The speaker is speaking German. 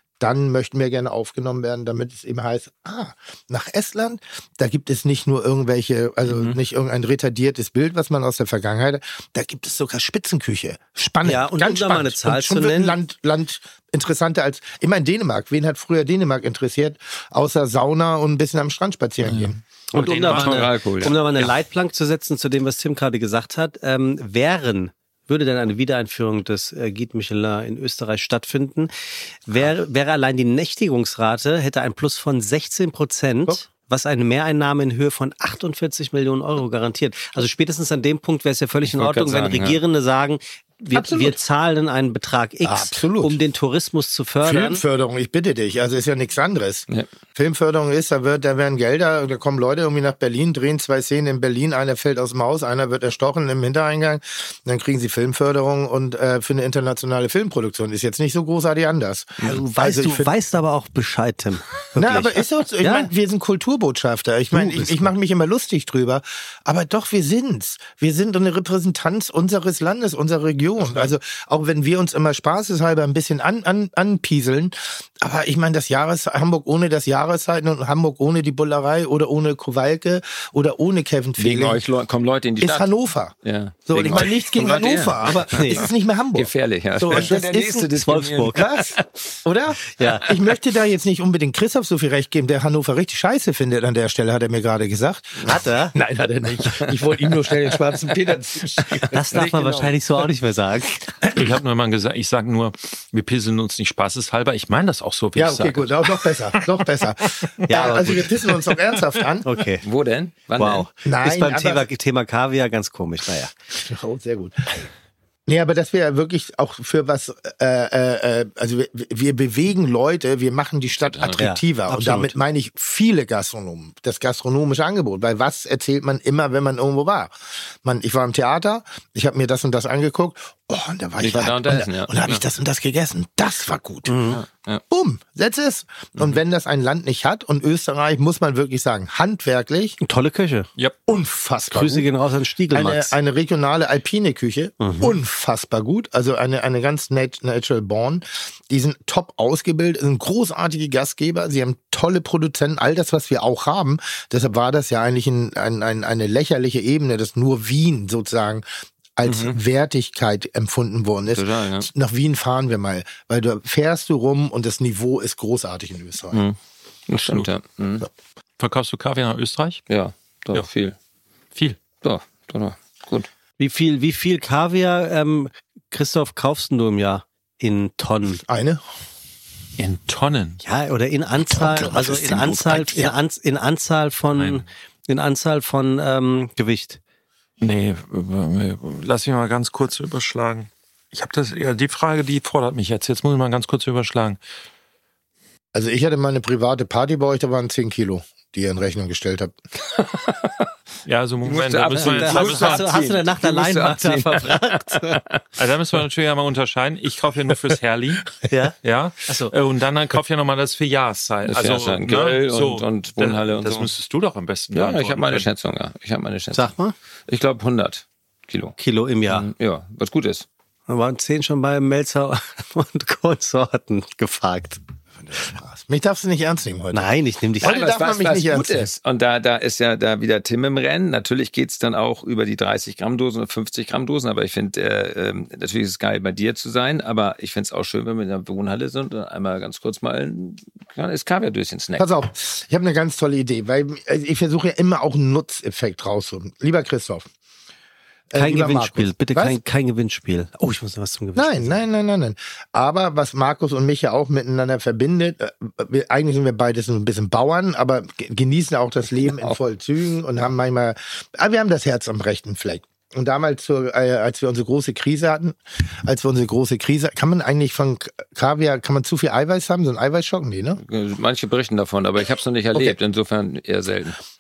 dann möchten wir gerne aufgenommen werden, damit es eben heißt, ah, nach Estland, da gibt es nicht nur irgendwelche, also Mhm. nicht irgendein retardiertes Bild, was man aus der Vergangenheit, hat, da gibt es sogar Spitzenküche. Spannend. Ja, und ganz um da mal spannend. eine Zahl und schon zu nennen. Land, Land interessanter als, ich meine Dänemark, wen hat früher Dänemark interessiert, außer Sauna und ein bisschen am Strand spazieren gehen. Und um da, eine, Alkohol, ja. um da mal eine Leitplanke zu setzen zu dem, was Tim gerade gesagt hat, ähm, wären würde denn eine Wiedereinführung des äh, Guide Michelin in Österreich stattfinden, wäre, wäre allein die Nächtigungsrate, hätte ein Plus von 16 Prozent, was eine Mehreinnahme in Höhe von 48 Millionen Euro garantiert. Also spätestens an dem Punkt wäre es ja völlig in Ich Ordnung, wenn sagen, ja. Regierende sagen, wir, Absolut. wir zahlen einen Betrag X, Absolut. um den Tourismus zu fördern. Filmförderung, ich bitte dich, also ist ja nichts anderes. Ja. Filmförderung ist, da wird, da werden Gelder, da kommen Leute irgendwie nach Berlin, drehen zwei Szenen in Berlin, einer fällt aus dem Haus, einer wird erstochen im Hintereingang, dann kriegen sie Filmförderung und äh, für eine internationale Filmproduktion ist jetzt nicht so großartig anders. Du weißt, Also du find- weißt aber auch Bescheid, Tim. Na, aber ist so. Ich Ja. meine, wir sind Kulturbotschafter. Ich meine, ich, ich mache mich immer lustig drüber, aber doch, wir sind's. Wir sind eine Repräsentanz unseres Landes, unserer Region. Also auch wenn wir uns immer spaßeshalber ein bisschen an, an, anpieseln, aber ich meine, das Jahres Hamburg ohne das Jahreszeiten und Hamburg ohne die Bullerei oder ohne Kowalke oder ohne Kevin Wegen Feeling euch Leu- kommen Leute in die ist Stadt. Hannover. Ja. So, und Wegen ich meine euch nichts gegen Hannover, her. aber Nee. es ist nicht mehr Hamburg. Gefährlich, ja. So, und Das ist das der ist nächste ein- Diskriminierung. Was? Oder? Ja. Ich möchte da jetzt nicht unbedingt Christoph so viel recht geben, der Hannover richtig scheiße findet an der Stelle, hat er mir gerade gesagt. Hat er? Nein, hat er nicht. Ich wollte ihm nur schnell den schwarzen Peter zuschieben. Das darf man wahrscheinlich so auch nicht mehr sagen. Ich habe nur mal gesagt, ich sage nur, wir pissen uns nicht spaßeshalber. Ich meine das auch so, wie Ja, ich okay, sage. gut, auch noch besser, noch besser. Ja, Ja, also gut. wir pissen uns doch ernsthaft an. Okay. Wo denn? Wann Wow. Nein, ist beim Thema, Thema Kaviar ganz komisch. Naja. Oh, sehr gut. Nee, aber dass wir ja wirklich auch für was, äh, äh, äh, also wir, wir bewegen Leute, wir machen die Stadt attraktiver. Ja, und damit meine ich viele Gastronomen, das gastronomische Angebot. Weil was erzählt man immer, wenn man irgendwo war? Man, ich war im Theater, ich habe mir das und das angeguckt, oh, und da war ich, Ich war da und da essen, ja. und da habe ich Ja. das und das gegessen. Das war gut. Mhm. ja. Bumm, that's es. Und wenn das ein Land nicht hat, und Österreich, muss man wirklich sagen, handwerklich Tolle Küche. unfassbar Grüße gehen raus an eine, Stiegelmax. eine regionale alpine Küche, Mhm. unfassbar gut. Also eine, eine ganz nat natural born. Die sind top ausgebildet, sind großartige Gastgeber, sie haben tolle Produzenten, all das, was wir auch haben. Deshalb war das ja eigentlich ein, ein, ein, eine lächerliche Ebene, dass nur Wien sozusagen als Wertigkeit empfunden worden ist. Mhm. Total, ja. Nach Wien fahren wir mal, weil da fährst du rum und das Niveau ist großartig in Österreich. Mhm. Das stimmt, ja. Mhm. Verkaufst du Kaviar nach Österreich? Ja, doch, Ja. viel. Viel. Doch, doch, doch. Wie viel, wie viel Kaviar, ähm, Christoph, kaufst du im Jahr? In Tonnen. Eine? In Tonnen. Ja, oder in Anzahl, was also in Anzahl, in? An, in Anzahl von, Nein. in Anzahl von ähm, Gewicht. Nee, lass mich mal ganz kurz überschlagen. Ich habe das, ja, die Frage, die fordert mich jetzt. Jetzt muss ich mal ganz kurz überschlagen. Also ich hatte mal eine private Party bei euch, da waren 10 Kilo, die ihr in Rechnung gestellt habt. Ja, also Moment, musst du da müssen wir, da da müssen du wir, Hast du, hast du der Nacht allein abziehen. verbracht? also da müssen wir natürlich einmal unterscheiden. Ich kaufe ja nur fürs Herli. ja? Ja. Ach so. Äh, Und dann, dann kaufe ich ja nochmal das für Jahreszeit. Das Also, Jahreszeit, Grill und- und Wohnhalle und das so. müsstest du doch am besten Ja, ich habe meine. Schätzung, ja. Ich habe meine Schätzung. Sag mal. Ich glaube 100 Kilo. Kilo im Jahr. Mhm, Ja, was gut ist. Da waren zehn schon bei Melzer und Konsorten gefragt. Mich darfst du nicht ernst nehmen heute. Nein, ich nehme dich Heute darf man mich nicht gut ernst nehmen. ist. Und da, da ist ja da wieder Tim im Rennen. Natürlich geht's dann auch über die 30 Gramm Dosen oder 50 Gramm Dosen. Aber ich finde, äh, ähm, natürlich ist es geil, bei dir zu sein. Aber ich finde es auch schön, wenn wir in der Wohnhalle sind und einmal ganz kurz mal ein kleines Kaviardöschen snacken. Pass auf, ich habe eine ganz tolle Idee, weil also ich versuche ja immer auch einen Nutzeffekt rauszuholen. Lieber Christoph. Äh, Kein Gewinnspiel, Markus. bitte Was? kein, kein Gewinnspiel. Oh, ich muss noch was zum Gewinnspiel Nein, nein, nein, nein, nein. Aber was Markus und mich ja auch miteinander verbindet, äh, wir, eigentlich sind wir beide so ein bisschen Bauern, aber ge- genießen auch das Leben in Vollzügen und haben manchmal, aber wir haben das Herz am rechten Fleck. Und damals, zur, äh, als wir unsere große Krise hatten, als wir unsere große Krise, kann man eigentlich von Kaviar, kann man zu viel Eiweiß haben, so ein Eiweißschock? Nee, ne? Manche berichten davon, aber ich habe es noch nicht erlebt. Insofern eher selten.